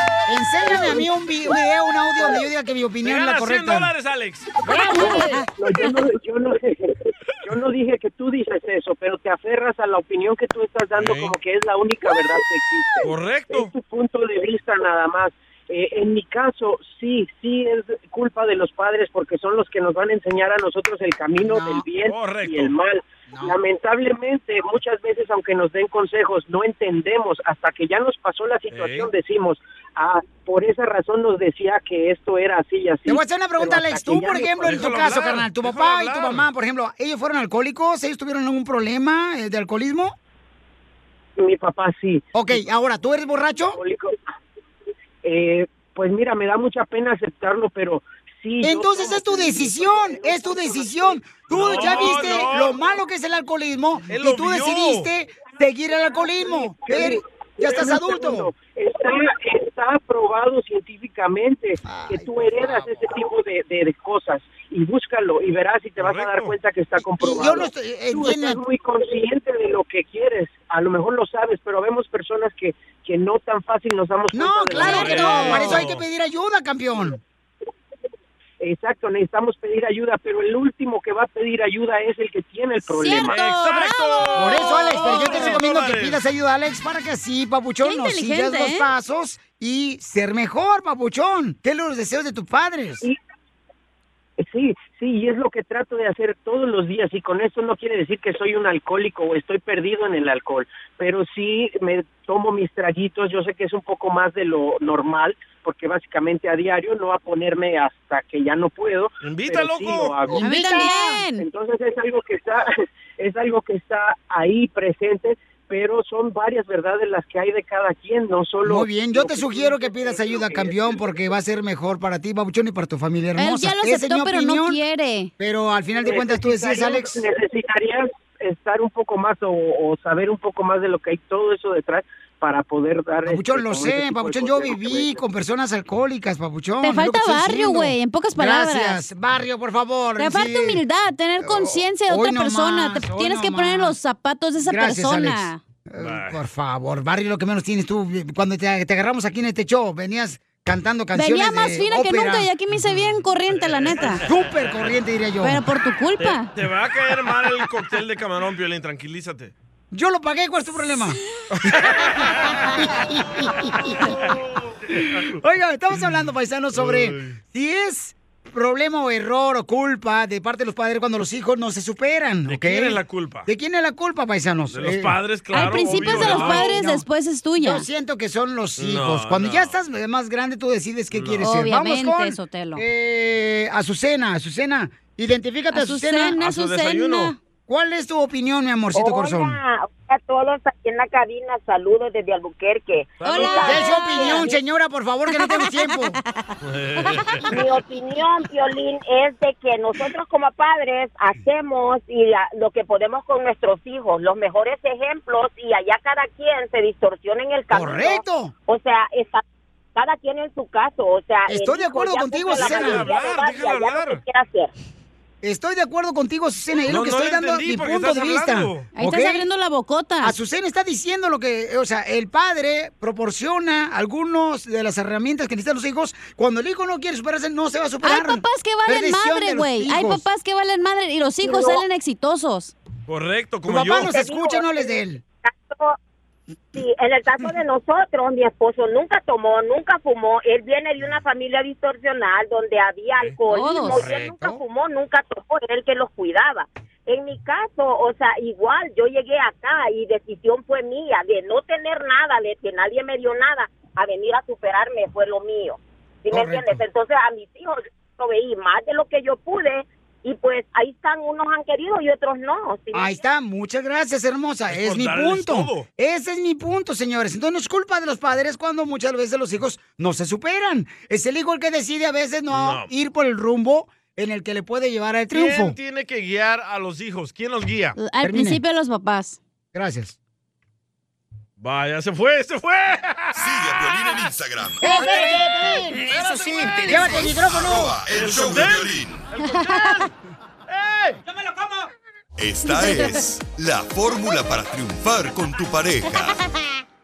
Enséñame a mí un vi- un video, un audio donde yo diga que mi Te opinión es la ganas 100 correcta. dólares, Alex. No, yo, no, yo no- yo no dije que tú dices eso, pero te aferras a la opinión que tú estás dando como que es la única verdad que existe. Correcto. Es tu punto de vista nada más. Eh, en mi caso, sí, sí es culpa de los padres porque son los que nos van a enseñar a nosotros el camino del bien y el mal. Lamentablemente, muchas veces, aunque nos den consejos, no entendemos hasta que ya nos pasó la situación, decimos, ah, por esa razón nos decía que esto era así y así. Te voy a hacer una pregunta, Pero hasta Alex. que Tú, ya por nos ejemplo, en tu pasó- caso, carnal, tu papá y tu mamá, por ejemplo, ¿ellos fueron alcohólicos? ¿Ellos tuvieron algún problema eh, de alcoholismo? Mi papá sí. Ok, ahora, ¿tú eres borracho? Eh, pues mira, me da mucha pena aceptarlo, pero sí. yo Entonces como es tu que- decisión, es tu decisión. Tú No, ya viste no. lo malo que es el alcoholismo Él y lo tú vio. decidiste seguir el alcoholismo. Piolín, Er- Ya estás Espérame un adulto. segundo. este Está, está probado científicamente que tú heredas ese tipo de, de- de cosas. Y búscalo y verás y te vas a dar cuenta que está comprobado. yo no estoy- eh, tú entiendo. estás muy consciente de lo que quieres. A lo mejor lo sabes, pero vemos personas que, que no tan fácil nos damos cuenta. No, de lo claro que no. queremos. Para eso hay que pedir ayuda, campeón. Exacto, necesitamos pedir ayuda, pero el último que va a pedir ayuda es el que tiene el problema. Por eso, Alex, pero yo te ¡Cien recomiendo que dólares! pidas ayuda, Alex, para que así, papuchón, Qué nos sigas inteligente, los ¿eh? pasos y ser mejor, papuchón. ¿Qué los deseos de tus padres? Sí, sí, y es lo que trato de hacer todos los días y con esto no quiere decir que soy un alcohólico o estoy perdido en el alcohol, pero sí me tomo mis traguitos, yo sé que es un poco más de lo normal, porque básicamente a diario no va a ponerme hasta que ya no puedo. Invita, pero sí loco. lo hago. A mí también. Entonces es algo que está, es algo que está ahí presente, pero son varias verdades las que hay de cada quien, no solo... Muy bien, yo lo te que sugiero que pidas ayuda, campeón, porque va a ser mejor para ti, papuchón, y para tu familia hermosa. Él ya lo Esa es aceptó, mi pero no opinión, quiere. Pero al final de cuentas tú decías, Necesitarías- Alex. Necesitarías estar un poco más o, o saber un poco más de lo que hay todo eso detrás para poder dar... este, Papuchón, como lo ese tipo sé, de Papuchón, yo consejos que viví con personas alcohólicas, Papuchón. Te es lo que falta estoy barrio, diciendo. güey, en pocas palabras. Gracias, barrio, por favor. Te falta sí. Oh, humildad, tener conciencia de hoy otra no persona. más, Te hoy tienes no que poner en los zapatos de esa Gracias, persona. Alex. Eh, Por favor, barrio, lo que menos tienes tú. Cuando te, te agarramos aquí en este show, venías cantando canciones Venía más de fina que ópera. nunca y aquí me hice bien corriente, la neta. Súper corriente, diría yo. Eh, Pero por tu culpa. Te va a caer mal el cóctel de camarón, Piolín, tranquilízate. Yo lo pagué, ¿cuál es tu problema? Oiga, estamos hablando, paisanos, sobre si es problema o error o culpa de parte de los padres cuando los hijos no se superan. ¿De quién es la culpa? ¿De quién es la culpa, paisanos? De los padres, claro, Al principio es obvio, de los ¿no? padres, después es tuya. Yo siento que son los No, hijos. Cuando no. ya estás más grande, tú decides qué quieres ser. Obviamente, Vamos con Sotelo. eh, Azucena, Azucena. Identifícate, Azucena. Azucena, A su Azucena. desayuno. ¿Cuál es tu opinión, mi amorcito Hola, corazón? a todos aquí en la cabina, saludos desde Albuquerque. ¿Qué es su opinión, señora? Por favor, que no tengo tiempo. Mi opinión, Violín, es de que nosotros como padres hacemos y la- lo que podemos con nuestros hijos, los mejores ejemplos y allá cada quien se distorsiona en el camino. Correcto. O sea, está- cada quien en su caso, o sea... el Estoy de hijo acuerdo ya contigo, cumple la Susana. mayoría de edad y allá lo que quiera hacer. Estoy de acuerdo contigo, Azucena. Es No, lo que no estoy le dando entendí mi porque punto de estás vista. hablando. Ahí estás abriendo la bocota. Azucena está diciendo lo que, o sea, el padre proporciona algunos de las herramientas que necesitan los hijos. Cuando el hijo no quiere superarse, no se va a Hay superar. papás que Es valen decisión de madre, los güey. Hay hijos. papás que valen madre y los hijos No. salen exitosos. Correcto, Tu como yo. papá nos escucha, no les dé él. Sí, en el caso de nosotros, mi esposo nunca tomó, nunca fumó. Él viene de Mm. una familia distorsional donde había alcoholismo. Todos. y Él nunca fumó, nunca tomó. Era el que los cuidaba. En mi caso, o sea, igual yo llegué acá y decisión fue mía de no tener nada, de que nadie me dio nada, a venir a superarme fue lo mío. ¿Sí me Correcto. entiendes? Entonces a mis hijos lo veí más de lo que yo pude y pues ahí están, unos han querido y otros no. ¿sí me Ahí está, muchas gracias, hermosa. Es, por mi darles punto. todo. Ese es mi punto, señores. Entonces no es culpa de los padres cuando muchas veces los hijos no se superan. Es el hijo el que decide a veces no, No. ir por el rumbo en el que le puede llevar al triunfo. ¿Quién tiene que guiar a los hijos? ¿Quién los guía? Al principio los papás. Gracias. Vaya, se fue, se fue. Sigue a Piolín en Instagram. Eso sí, llévate el micrófono. Arroba el show de Piolín. Esta es la fórmula para triunfar con tu pareja.